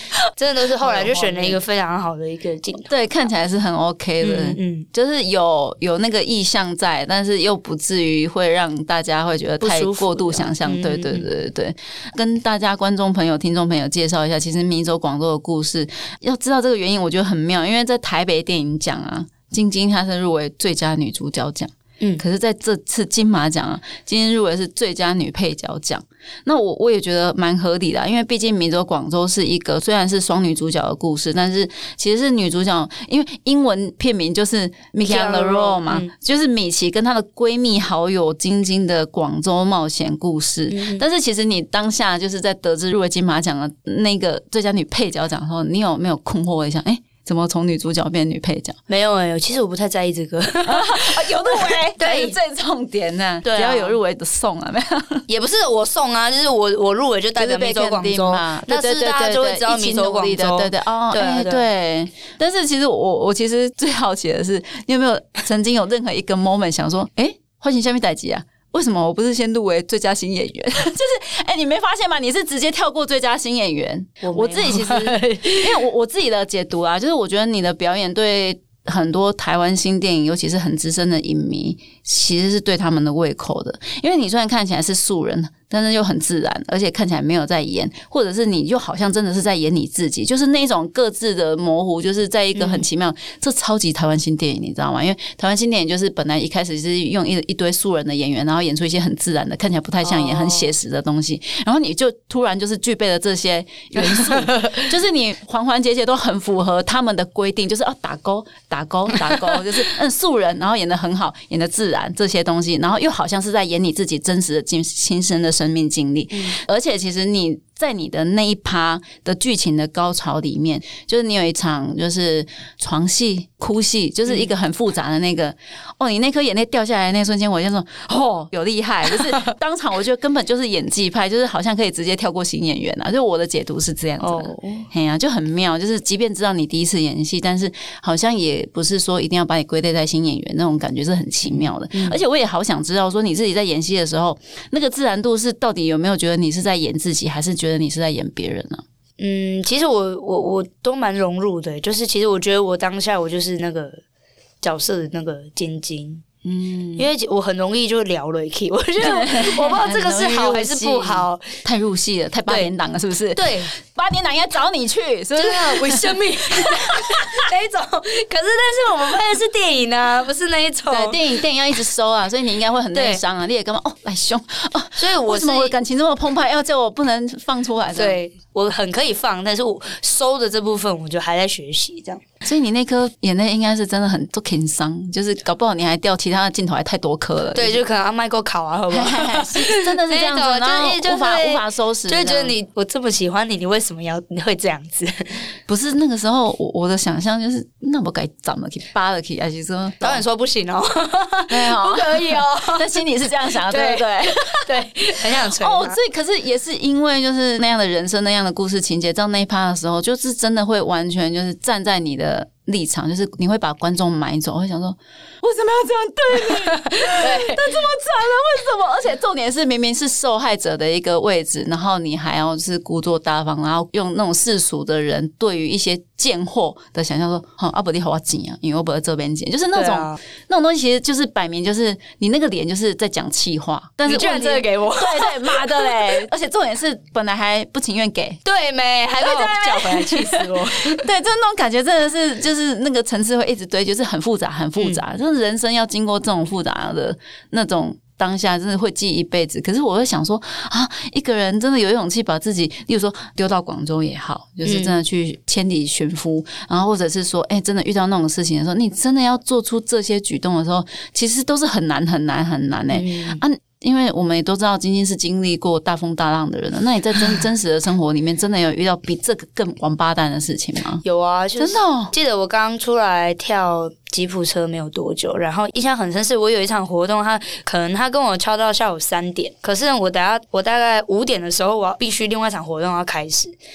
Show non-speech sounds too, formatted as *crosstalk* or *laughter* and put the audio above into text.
真的都是后来就选了一个非常好的一个镜头。对，看起来是很 OK 的，嗯嗯，就是有有那个意向在，但是又不至于会让大家会觉得太不舒服过度想象。嗯对对对对对，跟大家观众朋友、听众朋友介绍一下，其实迷走广州的故事，要知道这个原因，我觉得很妙，因为在台北电影奖啊，晶晶她是入围最佳女主角奖。嗯可是在这次金马奖啊，今天入围是最佳女配角奖。那我我也觉得蛮合理的啊、因为毕竟《迷走广州》是一个虽然是双女主角的故事，但是其实是女主角，因为英文片名就是 Miki and the r o 嘛，嗯就是米奇跟她的闺蜜好友晶晶的广州冒险故事。嗯但是其实你当下就是在得知入围金马奖的那个最佳女配角奖的时候，你有没有困惑一下？哎、怎么从女主角变女配角？没有哎、其实我不太在意这个，有入围对 *laughs* 对，最重点呢、对啊只要有入围的送啊，没 *laughs* 有 *laughs* 也不是我送啊，就是我我入围就代表就是迷走被肯广定州嘛，那对是对对大家就会对知道一起迷走努广力的州。对对哦，对啊哎对啊对。但是其实我我其实最好奇的是，你有没有曾经有任何一个 moment 想说，哎，唤醒下面代级啊？为什么我不是先入围最佳新演员？ *laughs* 就是哎，你没发现吗？你是直接跳过最佳新演员。我没有我自己其实因为我我自己的解读啊，就是我觉得你的表演对很多台湾新电影，尤其是很资深的影迷，其实是对他们的胃口的。因为你虽然看起来是素人，但是又很自然，而且看起来没有在演，或者是你就好像真的是在演你自己，就是那种各自的模糊，就是在一个很奇妙。这超级台湾新电影，你知道吗？因为台湾新电影就是本来一开始是用一一堆素人的演员，然后演出一些很自然的，看起来不太像演、哦很写实的东西，然后你就突然就是具备了这些元素，就是你环环节节都很符合他们的规定，就是哦打勾打勾打勾，就是嗯素人，然后演的很好，演的自然这些东西，然后又好像是在演你自己真实的经亲身的生命经历，而且其实你。在你的那一趴的剧情的高潮里面，就是你有一场就是床戏、哭戏，就是一个很复杂的那个。哦，你那颗眼泪掉下来的那瞬间，我就说哦，有厉害，就是当场我觉得根本就是演技派，就是好像可以直接跳过新演员啊。就我的解读是这样子的哦，，嘿呀、就很妙。就是即便知道你第一次演戏，但是好像也不是说一定要把你归类在新演员那种感觉是很奇妙的。嗯而且我也好想知道，说你自己在演戏的时候，那个自然度是到底有没有觉得你是在演自己，还是觉得你是在演别人呢、嗯，其实我我我都蛮融入的，欸就是其实我觉得我当下我就是那个角色的那个晶晶，嗯，因为我很容易就聊了 key，我 *laughs* 觉得我我不知道这个是好还是不好，太入戏了，太八对点档了，是不是？对，八点档应该找你去，是就不？是是 *laughs* 为生命那一种。可是但是我们拍的是电影啊，不是那一种，对，电影电影要一直收啊，所以你应该会很内伤啊。你也干嘛？哦，来凶，所以我为是什么我感情这么澎湃，要叫我不能放出来？这样，对。我很可以放，但是我收的这部分我就还在学习这样。所以你那颗眼泪应该是真的很都挺伤，就是搞不好你还掉其他的镜头还太多颗了。对，就可能阿麦给我考啊，好不好？ *laughs* 是真的是这样子，那种然就是就是后无法会无法收拾，就会觉得这样你我这么喜欢你，你为什么要你会这样子？不是那个时候，我我的想象就是那我该怎么去扒了去，还是说导演说不行哦，没有不 *laughs* 可以哦，但心里是这样想的，对不对？ *laughs* 对，很想吹哦他，这可是也是因为就是那样的人生那样的故事情节，到那一趴的时候，就是真的会完全就是站在你的立场，就是你会把观众买走，会想说为什么要这样对你？对，这么惨了，为什么？而且重点是明明是受害者的一个位置，然后你还要是故作大方，然后用那种世俗的人对于一些贱货的想象说，哼，阿伯你好我紧啊，因为我不在这边紧，就是那对种、啊那种东西，其实就是摆明就是你那个脸就是在讲气话，但是你居然问题真的给我，对对，妈的嘞！ *laughs* 而且重点是，本来还不情愿给，对没？还被我叫回来，气死我！对，就是那种感觉，真的是就是那个层次会一直堆，就是很复杂，很复杂。就是人生要经过这种复杂的那种当下，真的会记一辈子。可是我会想说啊，一个人真的有勇气把自己，例如说丢到广州也好，就是真的去千里寻夫，然后或者是说，哎、真的遇到那种事情的时候，你真的要做出这些举动的时候，其实都是很难很难很难哎、啊，因为我们也都知道晶晶是经历过大风大浪的人了，那你在真 *laughs* 真实的生活里面，真的有遇到比这个更王八蛋的事情吗？有啊，就是真的、哦，记得我刚出来跳吉普车没有多久，然后印象很深是，我有一场活动，他可能他跟我敲到下午三点，可是我等下我大概五点的时候，我要必须另外一场活动要开始，